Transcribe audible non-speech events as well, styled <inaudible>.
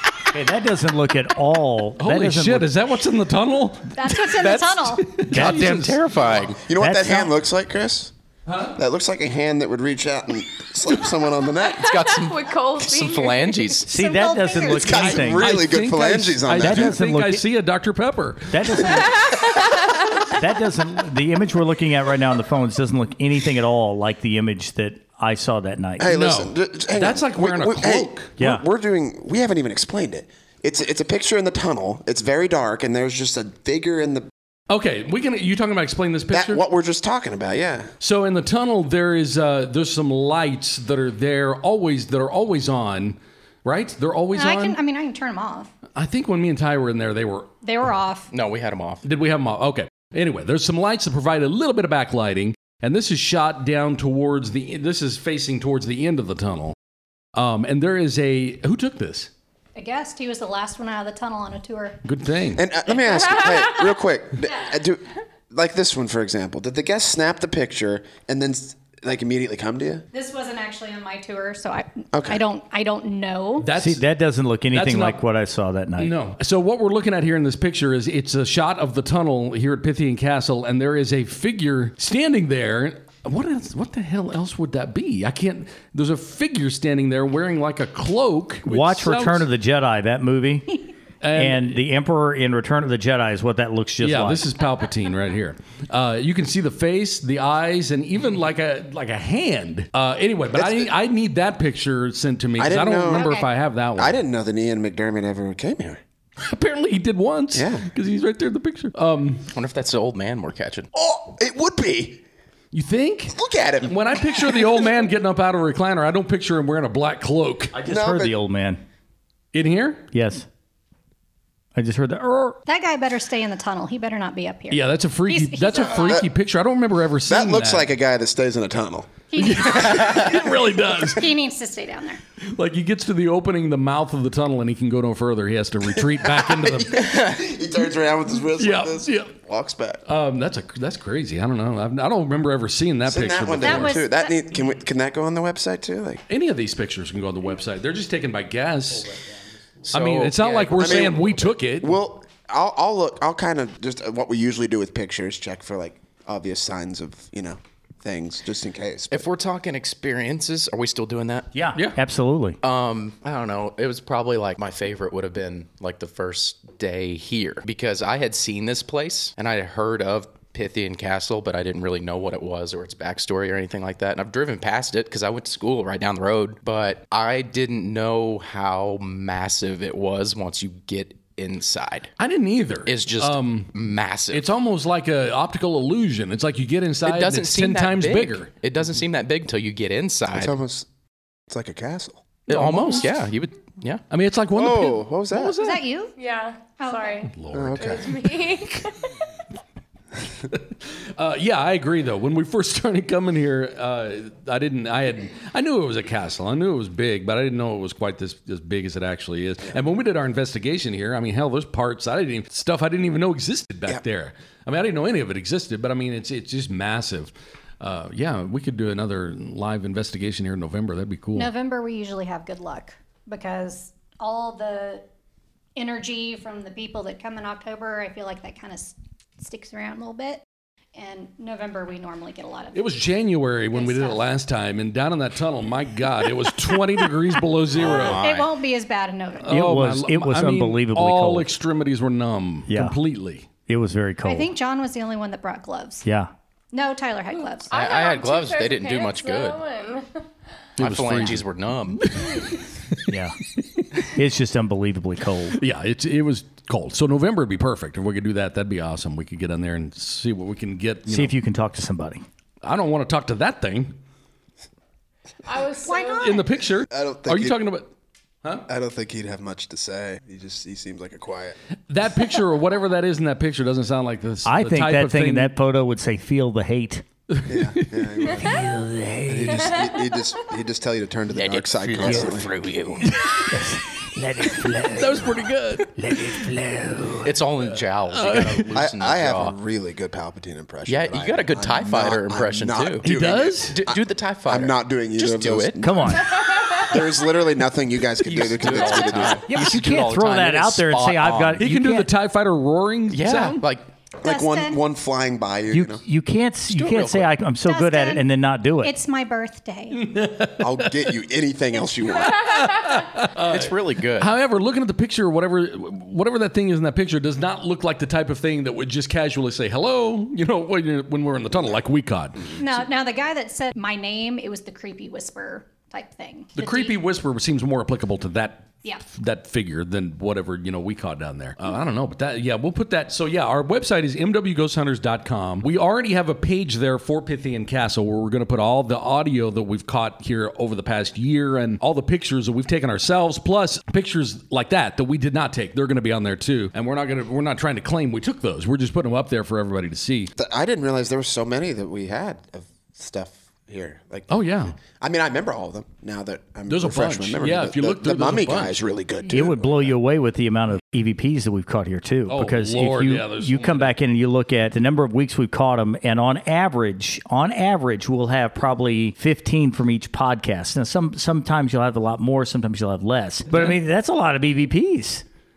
Okay, that doesn't look at all. that holy doesn't shit. Look, Is that what's in the tunnel? That's what's in the That's- tunnel. <laughs> Goddamn terrifying. You know what That's that hand not- looks like, Chris? Huh? That looks like a hand that would reach out and slap someone on <laughs> the neck. It's got some <laughs> with cold some fingers. phalanges. see, Some that gold doesn't fingers. look It's got anything. really- I good think I- phalanges on I that do doesn't think look- I see a Dr. Pepper. That doesn't. Look, <laughs> that doesn't. The image we're looking at right now on the phones doesn't look anything at all like the image that I saw that night. Hey, No. listen. d- d- hang That's on. like wearing a hey, cloak. Yeah. We're, we're doing. We haven't even explained it. It's it's a picture in the tunnel. It's very dark, and there's just a figure in the Okay, we can. You talking about explain this that picture? what we're just talking about. Yeah. So in the tunnel, there is uh, there's some lights that are there always that are always on, right? They're always I on. can. I mean, I can turn them off. I think when me and Ty were in there, they were. They were off. No, we had him off. Did we have them off? Okay. Anyway, there's some lights that provide a little bit of backlighting, and this is shot down towards the. This is facing towards the end of the tunnel, um, and there is a. Who took this? I guessed he was the last one out of the tunnel on a tour. Good thing. And uh, let me ask you, <laughs> hey, real quick. d- uh, Do, like this one, for example. Did the guest snap the picture and then s- like immediately come to you? This wasn't actually on my tour, so I. Okay. I don't. I don't know. that's See, that doesn't look anything not- like what I saw that night. No. So what we're looking at here in this picture is it's a shot of the tunnel here at Pythian Castle, and there is a figure standing there. What else? What the hell else would that be? I can't. There's a figure standing there wearing like a cloak. which Watch sounds- Return of the Jedi, that movie. <laughs> and, the Emperor in Return of the Jedi is what that looks just Yeah, like. this is Palpatine right here. Uh, you can see the face, the eyes, and even like a like a hand. Uh, anyway, but I, I need that picture sent to me because I, didn't don't know- remember if Okay. I have that one. <laughs> I didn't know that Ian McDermott ever came here. Apparently, he did once. Yeah. because he's right there in the picture. Um, I wonder if that's the old man we're catching. Oh, it would be. you think? Look at him. When I picture the old man getting up out of a recliner, I don't picture him wearing a black cloak. I just No, heard but- the old man. In here? Yes. I just heard the. "Arr." That guy better stay in the tunnel. He better not be up here. Yeah, that's a freaky. He's- he's that's a not- freaky picture. I don't remember ever seeing That that. looks like a guy that stays in a tunnel. He, it really does. <laughs> he needs to stay down there. like he gets to the opening, the mouth of the tunnel, and he can go no further. He has to retreat back into <laughs> the. He turns around with his wrist Yeah, like this, yeah. walks back. Uh, Um, that's a that's crazy. I don't know. I've, I don't remember ever seeing that Send picture. that one before. down That was- too. That that- need, Mm. can we, can that go on the website too? Like Any of these pictures can go on the website. They're just taken by guess. I mean, So, it's not yeah, like we're I mean, saying we took it. Well, I'll, I'll look. I'll kind of just uh, what we usually do with pictures, check for like obvious signs of you know things, just in case. If we're talking experiences, are we still doing that? Yeah, Yeah. Uh, absolutely. I don't know. It was probably like my favorite would have been like the first day here because I had seen this place and I had heard of Pythian Castle, but I didn't really know what it was or its backstory or anything like that. And I've driven past it because I went to school right down the road, but I didn't know how massive it was once you get inside. I didn't either. It's just massive. Um, it's almost like a optical illusion. It's like you get inside, it doesn't and it's seem ten that times big. bigger. It doesn't seem that big until you get inside. it's almost, it's like a castle. It- almost, yeah. You would, yeah. I mean, it's like one. Oh, Oh, what was that? Is that you? Yeah. Oh, Sorry. Okay. <laughs> uh, yeah, I agree. Though when we first <laughs> started coming here, uh, I didn't. I had. I knew it was a castle. I knew it was big, but I didn't know it was quite this as big as it actually is. And when we did our investigation here, I mean, hell, there's parts I didn't even stuff I didn't even know existed back there. I mean, I didn't know any of it existed, but I mean, it's it's just massive. Uh, yeah, we could do another live investigation here in November. That'd be cool. November, we usually have good luck because all the energy from the people that come in October, I feel like that kind of s- sticks around a little bit. And November, we normally get a lot of. It was January when we did it stuff. last time, and down in that tunnel, my God, it was 20 degrees below zero. it won't be as bad in November. It Oh, my was- lo- it was I mean, unbelievably all cold. extremities were numb Yeah. completely. it was very cold. I think John was the only one that brought gloves. yeah. No, Tyler had gloves. I, I had gloves. They pairs of didn't do pants, much good. though, and- My phalanges were numb. <laughs> Yeah. it's just unbelievably cold. Yeah, it, it was cold. So November would be perfect. If we could do that, that'd be awesome. We could get on there and see what we can get. You See know, if you can talk to somebody. I don't want to talk to that thing I was so Why not? in the picture. I don't think Are you it- talking about I don't think he'd have much to say. He just he seems like <laughs> a quiet. that picture or whatever that is in that picture? Doesn't sound like this. I the think type that of thing, in that photo would say, feel the hate. He just he, he just he just tell you to turn to the dark side constantly. you. Let it flow. That was pretty <laughs> good. let it flow. It's all in jowls. You <laughs> gotta I, loosen the I have jaw. a really good Palpatine impression. Yeah, but you I- got a good I'm TIE fighter not- I'm impression, not too. He doing it. does? Do, do the tie fighter. I'm not doing either Just of do those. it. Come <laughs> on. There's literally nothing you guys can do to used to do it convince all me the to do it. time. Yeah, but Used you to do it can't all the throw time. that It is out there and say, spot I've got- on. He You can do the can't- Tie Fighter roaring Yeah, sound. like Like one Dustin? one flying by you. You, You, know, you can't s- you it real can't say I, I'm so good at it Dustin, and then not do it. It's my <laughs> birthday. I'll get you anything else you want. it's really good. However, looking at the picture, whatever whatever that thing is in that picture, does not look like the type of thing that would just casually say hello. You know, when, you're, when we're in the tunnel, like we caught no, now the guy that said my name, it was the creepy whisper type thing. the creepy whisper seems more applicable to that. Yeah. That figure than whatever, you know, we caught down there. Uh, I don't know, but that, yeah, we'll put that. So, yeah, our website is mwghosthunters.com. We already have a page there for Pythian Castle where we're going to put all the audio that we've caught here over the past year and all the pictures that we've taken ourselves, plus pictures like that that we did not take. They're going to be on there too. And we're not going to, we're not trying to claim we took those. We're just putting them up there for everybody to see. Th- I didn't realize there were so many that we had of stuff here. Like, Oh, yeah. I mean, I remember all of them now that I'm There's a refreshing bunch. my memory. Yeah, The- if you the- look the through, there's a mummy bunch. guy is really good It too. would blow you away with the amount of EVPs that we've caught here too. Oh, because Lord, if you yeah, there's you so come back in and you look at the number of weeks we've caught them, and on average, on average, we'll have probably fifteen from each podcast. Now, some sometimes you'll have a lot more, sometimes you'll have less. But I mean, that's a lot of E EVPs.